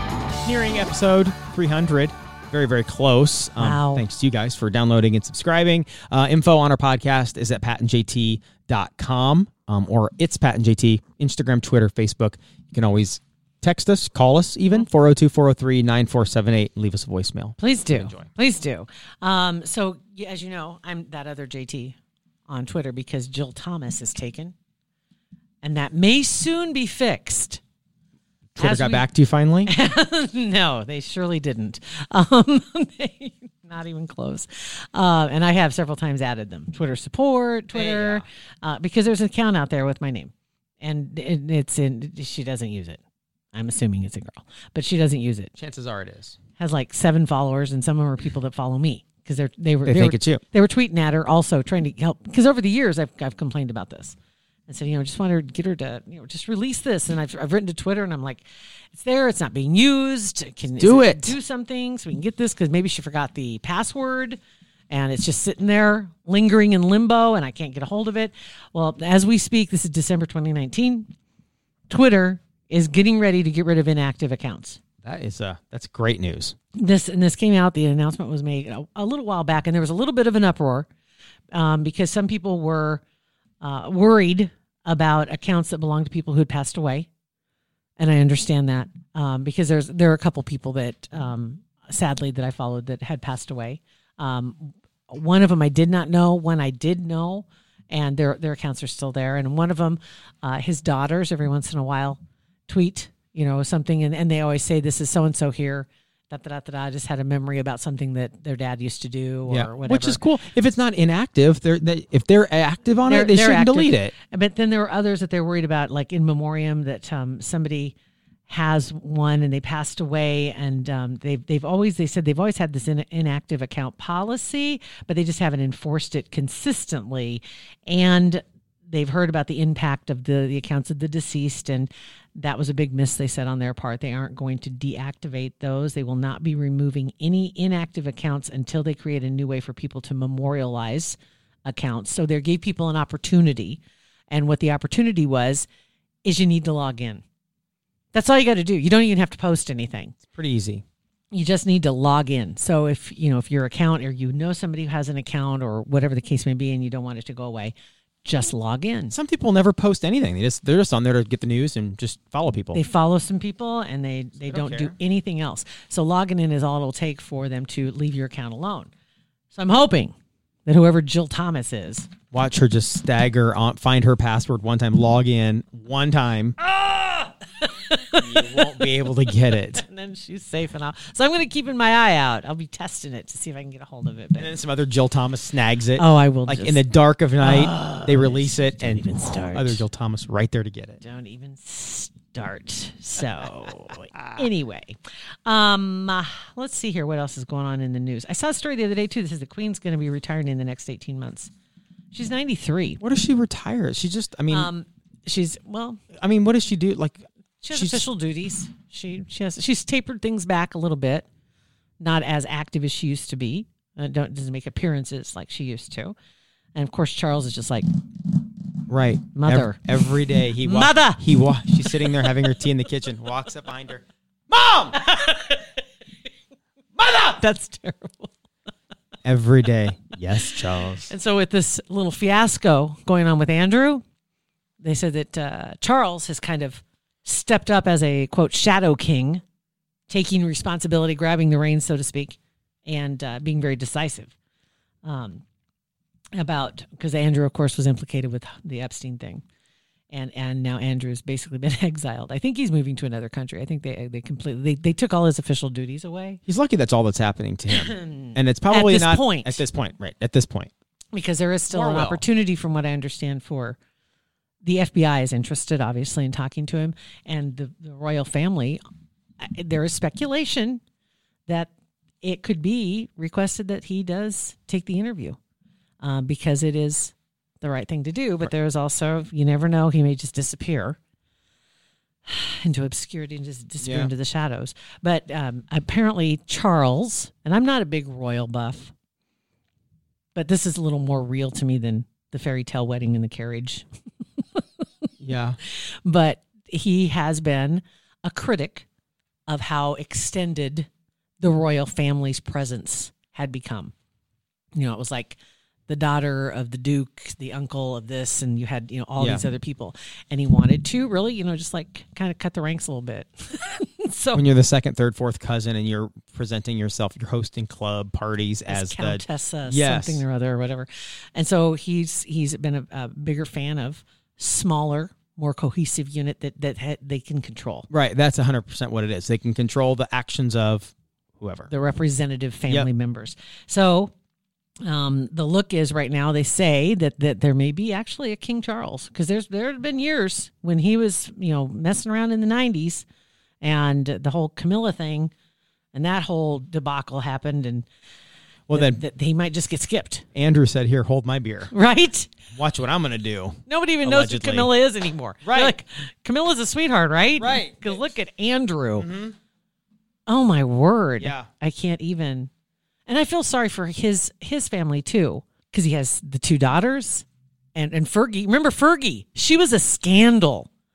nearing episode 300 very very close um, Wow. thanks to you guys for downloading and subscribing uh, info on our podcast is at patentjt.com um, or it's patentjt instagram twitter facebook you can always text us call us Mm-hmm. even 402-403-9478 and leave us a voicemail Please do. Please do. Um, so, y- as you know, I'm that other JT on Twitter because Jill Thomas is taken, and that may soon be fixed. twitter As got we- back to you finally no, they surely didn't. Um, they, not even close. Uh, and I have several times added them Twitter support, Twitter, uh, because there's an account out there with my name. And it- it's in, she doesn't use it. I'm assuming it's a girl, but she doesn't use it. chances are it is has like seven followers, and some of them are people that follow me because they're they were They think were, it's you. They were tweeting at her also trying to help because over the years I've I've complained about this and said you know just want her get her to you know just release this and I've I've written to Twitter and I'm like it's there it's not being used can Do is it. do something so we can get this because maybe she forgot the password. And it's just sitting there lingering in limbo, and I can't get a hold of it. Well, as we speak, this is December 2019. Twitter is getting ready to get rid of inactive accounts that is uh that's great news this and this came out the announcement was made a, a little while back and there was a little bit of an uproar um, because some people were uh, worried about accounts that belonged to people who had passed away and i understand that um, because there's there are a couple people that um, sadly that i followed that had passed away um, one of them i did not know one i did know and their their accounts are still there and one of them uh, his daughters every once in a while tweet, you know, something, and, and they always say, "This is so and so here." Da, da, da, da, da. I just had a memory about something that their dad used to do, or whatever. which is cool if it's not inactive they're they, if they're active on it they They're- shouldn't they're active. delete it But then there were others that they're worried about, like in memoriam, that um, somebody has one and they passed away, and um, they've they've always they said they've always had this in, inactive account policy, but they just haven't enforced it consistently, and they've heard about the impact of the the accounts of the deceased and. That was a big miss, they said on their part. They aren't going to deactivate those. They will not be removing any inactive accounts until they create a new way for people to memorialize accounts. So they gave people an opportunity. And what the opportunity was is you need to log in. That's all you got to do. You don't even have to post anything. it's pretty easy You just need to log in. So if, you know, if your account or you know somebody who has an account or whatever the case may be and you don't want it to go away, just log in. some people never post anything. They just they're just on there to get the news and just follow people. They follow some people and they, they don't don't, do care. anything else. So logging in is all it'll take for them to leave your account alone. So I'm hoping that whoever Jill Thomas is, Watch her just stagger on, find her password one time, log in one time. Ah! you won't be able to get it. and then she's safe and all. So I'm going to keep an my eye out. I'll be testing it to see if I can get a hold of it. But And then some other Jill Thomas snags it. Oh, I will Like just- Ah, in the dark of night, they release it, and even start. other Jill Thomas right there to get it. don't even start. So anyway, um, uh, let's see here. What else is going on in the news? I saw a story the other day too. This is the Queen's going to be retiring in the next eighteen months. She's ninety three. What does she retire? She just, I mean, Um, she's well. I mean, what does she do? Like, She has She's- official duties. She she has she's tapered things back a little bit. Not as active as she used to be. Uh, don't doesn't make appearances like she used to. And of course, Charles is just like right, Mother. Ev- every day he walks, Mother. He wa- She's sitting there having her tea in the kitchen. Walks up behind her. Mom. Mother. that's terrible. every day. yes, Charles. And so, with this little fiasco going on with Andrew, they said that uh, Charles has kind of stepped up as a quote shadow king, taking responsibility, grabbing the reins, so to speak, and uh, being very decisive um, about because Andrew, of course, was implicated with the Epstein thing. And, and now Andrew's basically been exiled. I think he's moving to another country. I think they they completely they, they took all his official duties away He's lucky that's all that's happening to him, and it's probably this not point. at this point, right? At this point, because there is still an Orwell. opportunity, from what I understand, for the FBI is interested, obviously, in talking to him, and the, the royal family. I- There is speculation that it could be requested that he does take the interview um, because it is the right thing to do. But there is also, you never know, he may just disappear into obscurity and just disappear Yeah. into the shadows. But um, apparently, Charles, and I'm not a big royal buff, but this is a little more real to me than the fairy tale wedding in the carriage. Yeah. but he has been a critic of how extended the royal family's presence had become. You know, it was like the daughter of the duke, the uncle of this, and you had, you know, all Yeah. these other people. And he wanted to really, you know, just like kind of cut the ranks a little bit. so When you're the second, third, fourth cousin and you're presenting yourself, you're hosting club parties as, as the Countessa Yes. uh, something or other or whatever. And so he's he's been a, a bigger fan of smaller, more cohesive unit that that ha- they can control. Right. That's 100% what it is. They can control the actions of whoever. the representative family members. So um, the look is right now they say that that there may be actually a King Charles because there's there had been years when he was you know messing around in the 90s and the whole Camilla thing and that whole debacle happened and well, then that he might just get skipped Andrew said, Here, hold my beer. right Watch what I'm going to do. nobody even knows who Allegedly. Camilla is anymore They're Right. like Camilla's a sweetheart right Right. Mm-hmm. because look at Andrew oh my word Yeah. I can't even. And I feel sorry for his his family too, because he has the two daughters, and and Fergie. Remember Fergie? She was a scandal.